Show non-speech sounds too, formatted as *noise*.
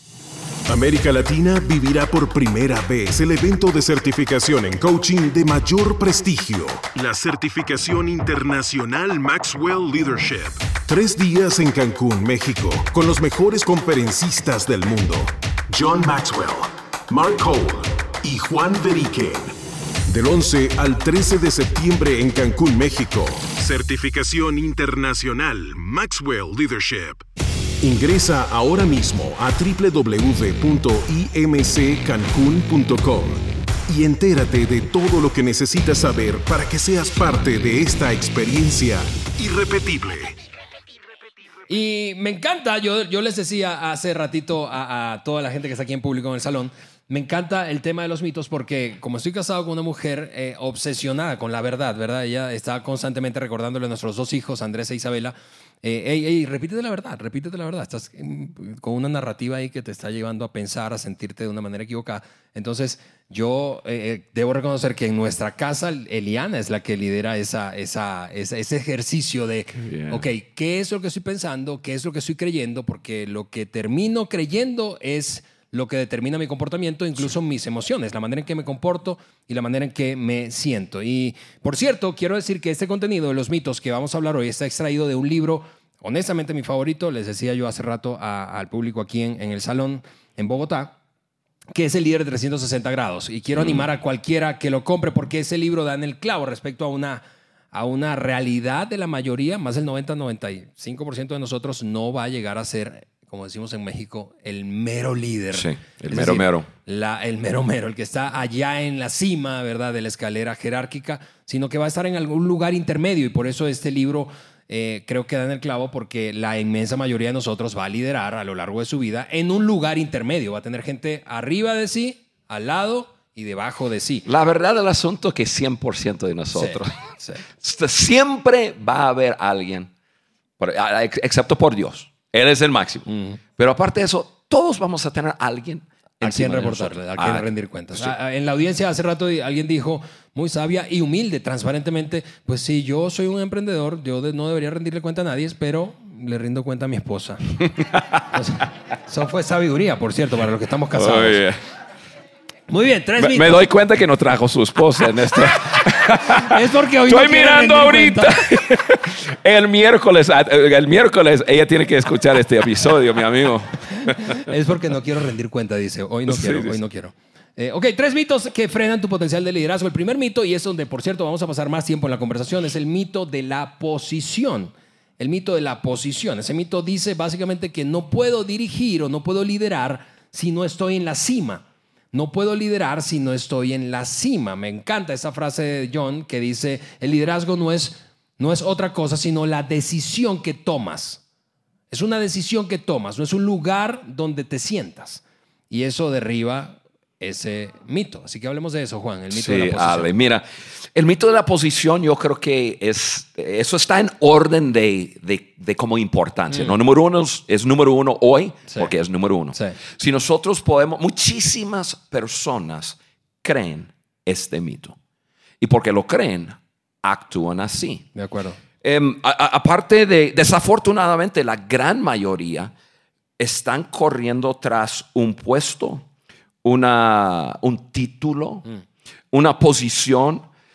América Latina vivirá por primera vez el evento de certificación en coaching de mayor prestigio, la certificación internacional Maxwell Leadership. Tres días en Cancún, México, con los mejores conferencistas del mundo. John Maxwell, Mark Cole y Juan Veriken. Del 11 al 13 de septiembre en Cancún, México. Certificación internacional Maxwell Leadership. Ingresa ahora mismo a www.imccancun.com y entérate de todo lo que necesitas saber para que seas parte de esta experiencia irrepetible. Y me encanta, yo, yo les decía hace ratito a, a toda la gente que está aquí en público en el salón, me encanta el tema de los mitos porque como estoy casado con una mujer eh, obsesionada con la verdad, ¿verdad? Ella está constantemente recordándole a nuestros dos hijos, Andrés e Isabela, eh, ey, ey, repítete la verdad, repítete la verdad. Estás con una narrativa ahí que te está llevando a pensar, a sentirte de una manera equivocada. Entonces, yo eh, eh, debo reconocer que en nuestra casa Eliana es la que lidera esa, esa, esa- ese ejercicio de, ok, ¿qué es lo que estoy pensando? ¿Qué es lo que estoy creyendo? Porque lo que termino creyendo es lo que determina mi comportamiento, incluso mis emociones, la manera en que me comporto y la manera en que me siento. Y por cierto, quiero decir que este contenido de los mitos que vamos a hablar hoy está extraído de un libro, honestamente mi favorito, les decía yo hace rato a- al público aquí en, en el salón en Bogotá, que es el líder de 360 grados. Y quiero animar a cualquiera que lo compre porque ese libro da en el clavo respecto a una, a una realidad de la mayoría, más del 90-95% de nosotros no va a llegar a ser, como decimos en México, el mero líder. Sí, el Es mero mero. la- el mero mero, el que está allá en la cima, ¿verdad?, de la escalera jerárquica, sino que va a estar en algún lugar intermedio y por eso este libro eh, creo que da en el clavo porque la inmensa mayoría de nosotros va a liderar a lo largo de su vida en un lugar intermedio, va a tener gente arriba de sí, al lado y debajo de sí. La verdad del asunto es que 100% de nosotros, Sí, *laughs* siempre va a haber alguien, excepto por Dios. Él es el máximo. Pero aparte de eso, todos vamos a tener a alguien A de reportarle, a quien Ah, rendir cuentas. sí. Ah, En la audiencia hace rato alguien dijo, muy sabia y humilde, transparentemente, pues sí, yo soy un emprendedor, yo de- no debería rendirle cuenta a nadie, pero le rindo cuenta a mi esposa. *laughs* Eso fue sabiduría, por cierto, para los que estamos casados. Oye, Muy bien, tres me, me doy cuenta que no trajo su esposa en este. *laughs* Es porque hoy no Estoy mirando ahorita. *laughs* el miércoles, ah, el miércoles ella tiene que escuchar este episodio, mi amigo. *laughs* Es porque no quiero rendir cuenta, dice. Hoy no quiero, sí, hoy no quiero. Eh, ok, tres mitos que frenan tu potencial de liderazgo. El primer mito, y es donde, por cierto, vamos a pasar más tiempo en la conversación, es el mito de la posición. El mito de la posición. Ese mito dice básicamente que no puedo dirigir o no puedo liderar si no estoy en la cima. No puedo liderar si no estoy en la cima. Me encanta esa frase de John que dice, el liderazgo no es, no es otra cosa, sino la decisión que tomas. Es una decisión que tomas, no es un lugar donde te sientas. Y eso derriba ese mito. Así que hablemos de eso, Juan, el mito de la posición. Ale, mira, el mito de la posición yo creo que es, eso está en orden de, de, de como importancia. ¿no? Número uno es, es número uno hoy, Mm. Sí. porque es número uno. Sí. Si nosotros podemos, muchísimas personas creen este mito. Y porque lo creen, actúan así. De acuerdo. Em, a- a- aparte de, desafortunadamente, la gran mayoría están corriendo tras un puesto, una, un título, una posición,